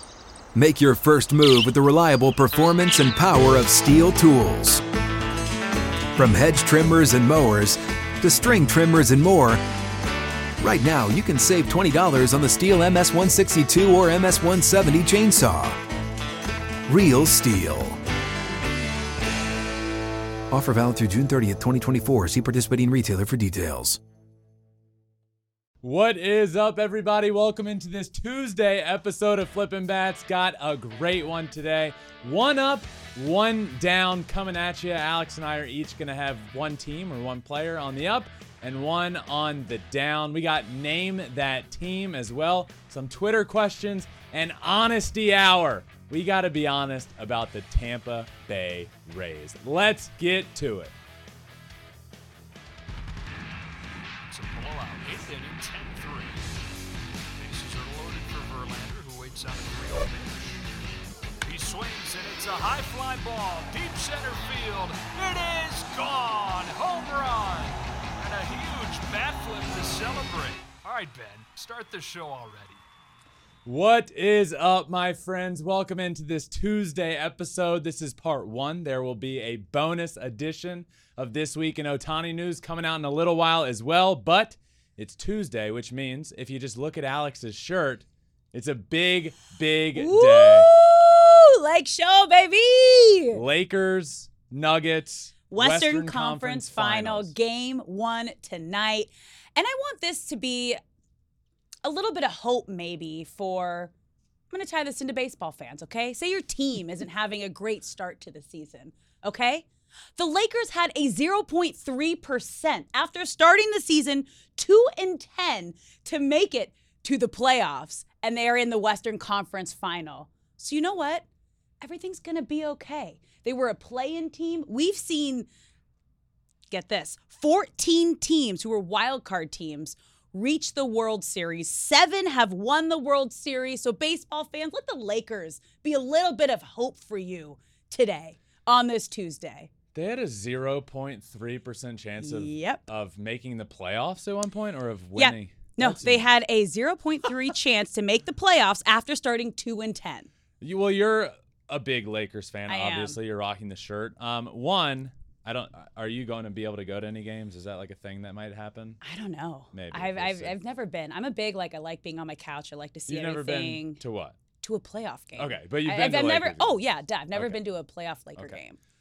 Make your first move with the reliable performance and power of STIHL tools. From hedge trimmers and mowers to string trimmers and more, right now you can save $20 on the STIHL MS162 or MS170 chainsaw. Real STIHL. Offer valid through June 30th, 2024. See participating retailer for details. What is up, everybody? Welcome into this Tuesday episode of Flippin' Bats. Got a great one today. One up, one down coming at you. Alex and I are each going to have one team or one player on the up and one on the down. We got name that team as well, some Twitter questions, and honesty hour. We got to be honest about the Tampa Bay Rays. Let's get to it. Eighth inning, 10-3. Bases are loaded for Verlander, who waits on a 3 pitch. He swings, and it's a high fly ball, deep center field. It is gone. Home run. And a huge bat flip to celebrate. All right, Ben, start the show already. What is up, my friends? Welcome into this Tuesday episode. This is part one. There will be a bonus edition of This Week in Ohtani News coming out in a little while as well, but it's Tuesday, which means if you just look at Alex's shirt, it's a big, big day. Woo! Lake Show, baby! Lakers, Nuggets, Western, Conference, Final, Finals. game one tonight. And I want this to be a little bit of hope, maybe, for. I'm going to tie this into baseball fans, okay? Say your team isn't having a great start to the season, okay? The Lakers had a 0.3% after starting the season 2 and 10 to make it to the playoffs, and they are in the Western Conference Final. So, you know what? Everything's going to be okay. They were a play in team. We've seen get this 14 teams who were wild card teams reach the World Series. Seven have won the World Series. So, baseball fans, let the Lakers be a little bit of hope for you today on this Tuesday. They had a 0.3% chance of, Yep. of making the playoffs at one point or of winning. No, That's- they had a 0.3 chance to make the playoffs after starting 2 and 10. You, well, you're a big Lakers fan. I am. obviously, you're rocking the shirt. Um, one, I don't. Are you going to be able to go to any games? Is that like a thing that might happen? I don't know. Maybe, I've, we'll I've. I've never been. I'm a big, like, I like being on my couch. I like to see You've never been to what? to a playoff game. Okay, but you've I- been I've, I've never. Oh yeah, duh, I've never Okay. been to a playoff Laker Okay. game.